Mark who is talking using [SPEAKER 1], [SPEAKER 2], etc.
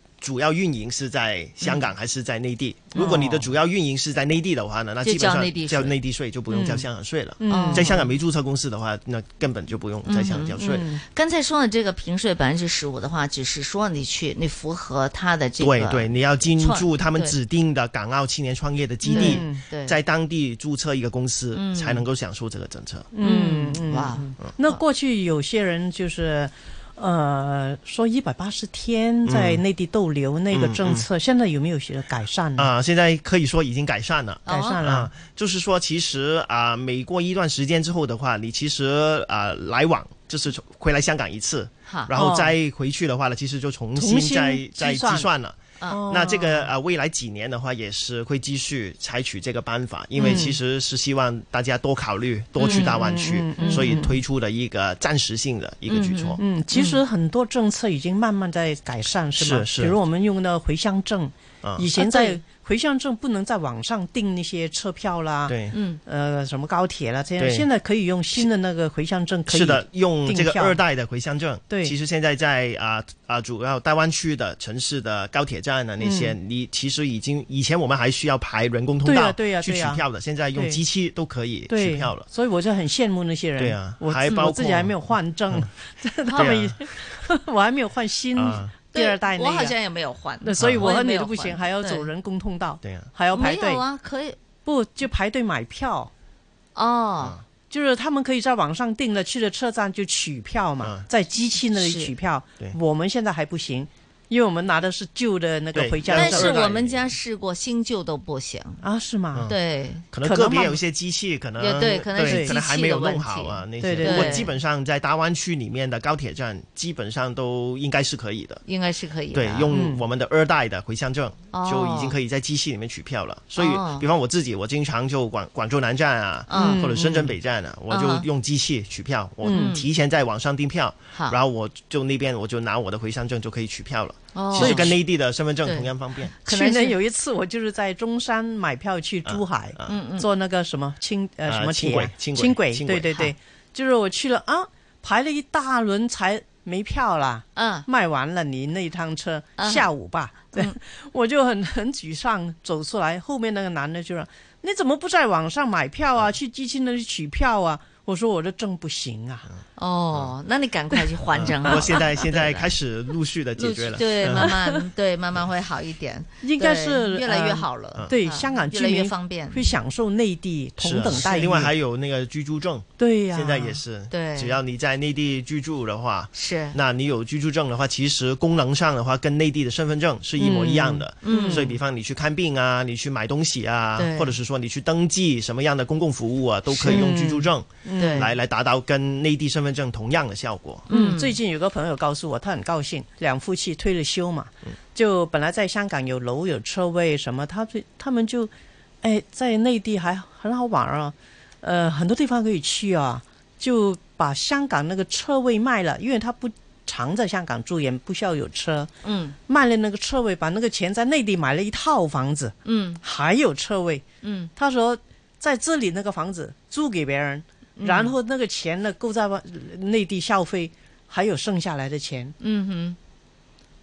[SPEAKER 1] 主要运营是在香港还是在内地？如果你的主要运营是在内地的话呢，那
[SPEAKER 2] 就
[SPEAKER 1] 基本
[SPEAKER 2] 交内地
[SPEAKER 1] 上
[SPEAKER 2] 税
[SPEAKER 1] 交内地税就不用交香港税了。
[SPEAKER 2] 嗯
[SPEAKER 1] 在香港没注册公司的话，那根本就不用在香港交税。
[SPEAKER 2] 刚才说的这个平税百分之十五的话，只是说你去你符合他的这个
[SPEAKER 1] 对对，你要进
[SPEAKER 2] 创
[SPEAKER 1] 驻他们
[SPEAKER 2] 对
[SPEAKER 1] 指定的港澳青年创业的基地，
[SPEAKER 2] 嗯对
[SPEAKER 1] 在当地注册一个公司，才能够享受这个政策。
[SPEAKER 2] 嗯哇
[SPEAKER 3] 那
[SPEAKER 1] 嗯
[SPEAKER 3] 过去有些人就是，呃，说一百八十天在内地逗留那个政策，现在有没有些改善呢？
[SPEAKER 1] 嗯啊、现在可以说已经改善了。
[SPEAKER 3] 改善了，
[SPEAKER 1] 啊、就是说，其实啊、每过一段时间之后的话，你其实啊、来往就是从回来香港一次，
[SPEAKER 2] 好
[SPEAKER 1] 然后再回去的话呢，其实就重
[SPEAKER 3] 重
[SPEAKER 1] 新
[SPEAKER 3] 新
[SPEAKER 1] 再
[SPEAKER 3] 计
[SPEAKER 1] 再计
[SPEAKER 3] 算
[SPEAKER 1] 算了。
[SPEAKER 3] 哦
[SPEAKER 1] 啊那这个呃，未来几年的话，也是会继续采取这个办法，
[SPEAKER 3] 嗯
[SPEAKER 1] 因为其实是希望大家多考虑，多去大湾区，所以推出了一个暂时性的一个举措。
[SPEAKER 3] 嗯，其实很多政策已经慢慢在改善，是吗？
[SPEAKER 1] 是是
[SPEAKER 3] 比如我们用的回乡证，
[SPEAKER 1] 啊
[SPEAKER 3] 以
[SPEAKER 2] 啊
[SPEAKER 3] 前在
[SPEAKER 2] 对
[SPEAKER 3] 回乡证不能在网上订那些车票啦，，
[SPEAKER 1] 对，
[SPEAKER 2] 嗯
[SPEAKER 3] 呃，什么高铁啦，这样
[SPEAKER 1] 对
[SPEAKER 3] 现在可以用新的那个回乡证，可以
[SPEAKER 1] 是的，，用这个
[SPEAKER 3] 订票
[SPEAKER 1] 二代的回乡证。
[SPEAKER 3] 对
[SPEAKER 1] 其实现在在啊啊、主要大湾区的城市的高铁站啊那些，你其实已经以前我们还需要排人工通
[SPEAKER 3] 嗯对
[SPEAKER 1] 道
[SPEAKER 3] 啊对啊
[SPEAKER 1] 去取
[SPEAKER 3] 对啊
[SPEAKER 1] 票的，现在用
[SPEAKER 3] 对
[SPEAKER 1] 机器都可以取
[SPEAKER 3] 对
[SPEAKER 1] 票了，。
[SPEAKER 3] 所以我就很羡慕那些人，
[SPEAKER 1] 对啊
[SPEAKER 3] 我
[SPEAKER 1] 还
[SPEAKER 3] 自
[SPEAKER 1] 包
[SPEAKER 3] 我自己
[SPEAKER 1] 括
[SPEAKER 3] 还没有换 证，他
[SPEAKER 1] 对
[SPEAKER 3] 们
[SPEAKER 1] 啊
[SPEAKER 3] 已我还没有换新
[SPEAKER 1] 啊
[SPEAKER 3] 第二代那
[SPEAKER 2] 我好
[SPEAKER 3] 个。
[SPEAKER 2] 像也没有换，
[SPEAKER 3] 那所以我
[SPEAKER 2] 我
[SPEAKER 3] 和
[SPEAKER 2] 也没
[SPEAKER 3] 你
[SPEAKER 2] 有
[SPEAKER 3] 都不行，
[SPEAKER 2] 换
[SPEAKER 3] 还要
[SPEAKER 2] 对
[SPEAKER 3] 走人工通道，
[SPEAKER 1] 对啊
[SPEAKER 3] 还要排
[SPEAKER 2] 没
[SPEAKER 3] 队
[SPEAKER 2] 有。啊，可以。
[SPEAKER 3] 不就排队买票，
[SPEAKER 1] 嗯
[SPEAKER 2] 哦，
[SPEAKER 3] 就是他们可以在网上订了，去了车站就取票嘛
[SPEAKER 1] 嗯，
[SPEAKER 3] 在机器那里
[SPEAKER 2] 是
[SPEAKER 3] 取票
[SPEAKER 1] 对。
[SPEAKER 3] 我们现在还不行，因为我们拿的是旧的那个
[SPEAKER 1] 对
[SPEAKER 3] 回家
[SPEAKER 2] 但
[SPEAKER 1] 但
[SPEAKER 3] 的
[SPEAKER 1] 是
[SPEAKER 2] 是
[SPEAKER 3] 票
[SPEAKER 2] 我们家试过，新旧都不行。
[SPEAKER 3] 啊，是
[SPEAKER 1] 嗯
[SPEAKER 3] 吗？
[SPEAKER 2] 对，
[SPEAKER 1] 可能
[SPEAKER 3] 可能
[SPEAKER 1] 个别
[SPEAKER 3] 慢
[SPEAKER 1] 有一些机器可能
[SPEAKER 2] 也对可能
[SPEAKER 3] 是机
[SPEAKER 1] 可能还
[SPEAKER 2] 器
[SPEAKER 1] 没
[SPEAKER 2] 的
[SPEAKER 1] 有
[SPEAKER 2] 问
[SPEAKER 1] 弄好啊那些。
[SPEAKER 3] 对对
[SPEAKER 1] 不过
[SPEAKER 2] 对
[SPEAKER 1] 基本上在大湾区里面的高铁站，基本上都应该是可以的。
[SPEAKER 2] 应该是可以的。
[SPEAKER 1] 对，用我们的二代的回乡证、
[SPEAKER 2] 啊嗯哦
[SPEAKER 1] 就已经可以在机器里面取票了。所以
[SPEAKER 2] 哦，
[SPEAKER 1] 比方我自己，我经常就广广州南站啊，
[SPEAKER 2] 嗯
[SPEAKER 1] 或者深圳北站啊，我
[SPEAKER 2] 嗯
[SPEAKER 1] 就
[SPEAKER 2] 哼
[SPEAKER 1] 用机器取票，
[SPEAKER 2] 嗯
[SPEAKER 1] 我提前在网上订票，
[SPEAKER 2] 好
[SPEAKER 1] 然后我就那边我就拿我的回乡证就可以取票了。
[SPEAKER 2] 哦
[SPEAKER 1] 其实跟内地的身份证
[SPEAKER 2] 对
[SPEAKER 1] 同样 方便。
[SPEAKER 2] 可
[SPEAKER 3] 去
[SPEAKER 2] 能
[SPEAKER 3] 年
[SPEAKER 2] 是
[SPEAKER 3] 有一次，我就是在中山买票去珠海，
[SPEAKER 2] 嗯嗯
[SPEAKER 3] 坐那个什么轻呃
[SPEAKER 1] 呃
[SPEAKER 3] 什么铁啊
[SPEAKER 1] 轻轨轻轨
[SPEAKER 3] 轻轨，
[SPEAKER 1] 轻
[SPEAKER 3] 对
[SPEAKER 1] 轨
[SPEAKER 3] 对对，就是我去了啊，排了一大轮才没票啦，
[SPEAKER 2] 嗯
[SPEAKER 3] 卖完了你那一趟车，
[SPEAKER 2] 嗯
[SPEAKER 3] 下午吧，对， 我就很很沮丧，走出来，后面那个男的就说：“你怎么不在网上买票
[SPEAKER 2] 嗯
[SPEAKER 3] 啊？去机器那里取票啊？”我说：“我的证不行啊。
[SPEAKER 1] 嗯
[SPEAKER 2] 哦，那你赶快去还证
[SPEAKER 1] 不
[SPEAKER 2] 啊
[SPEAKER 1] 过。现在现在开始陆续的
[SPEAKER 2] 陆
[SPEAKER 1] 嗯解决
[SPEAKER 2] 续
[SPEAKER 1] 了。嗯
[SPEAKER 2] 对，慢慢对慢慢会好一点，
[SPEAKER 3] 应该
[SPEAKER 2] 对
[SPEAKER 3] 是
[SPEAKER 2] 越来越
[SPEAKER 3] 呃
[SPEAKER 2] 好
[SPEAKER 1] 嗯
[SPEAKER 2] 了。
[SPEAKER 3] 对，
[SPEAKER 2] 啊
[SPEAKER 3] 香港
[SPEAKER 2] 越
[SPEAKER 3] 居
[SPEAKER 2] 来
[SPEAKER 3] 民
[SPEAKER 2] 越方便。
[SPEAKER 3] 会享受内地
[SPEAKER 1] 是
[SPEAKER 3] 同
[SPEAKER 1] 啊
[SPEAKER 3] 等待遇。
[SPEAKER 1] 另外还有那个居住证，
[SPEAKER 3] 对啊呀、
[SPEAKER 1] 现在也是，
[SPEAKER 2] 对
[SPEAKER 1] 只要你在内地居住的话，
[SPEAKER 2] 是
[SPEAKER 1] 那你有居住证的话，其实功能上的话跟内地的身份证是一模一样的。
[SPEAKER 2] 嗯嗯
[SPEAKER 1] 所以比方你去看病啊，你去买东西啊
[SPEAKER 2] 对，
[SPEAKER 1] 或者是说你去登记什么样的公共服务啊，都可以用居住证
[SPEAKER 2] 对，
[SPEAKER 1] 来来达到跟内地身份证同样的效果。
[SPEAKER 3] 嗯，最近有个朋友告诉我，他很高兴，两夫妻退了休嘛，就本来在香港有楼有车位什么，他最他们就，哎，在内地还很好玩啊，呃，很多地方可以去啊，就把香港那个车位卖了，因为他不常在香港住，也不需要有车，
[SPEAKER 2] 嗯
[SPEAKER 3] 卖了那个车位，把那个钱在内地买了一套房子，
[SPEAKER 2] 嗯
[SPEAKER 3] 还有车位，
[SPEAKER 2] 嗯，
[SPEAKER 3] 他说在这里那个房子租给别人，
[SPEAKER 2] 嗯
[SPEAKER 3] 然后那个钱呢够在外内地消费，还有剩下来的钱，
[SPEAKER 2] 嗯哼，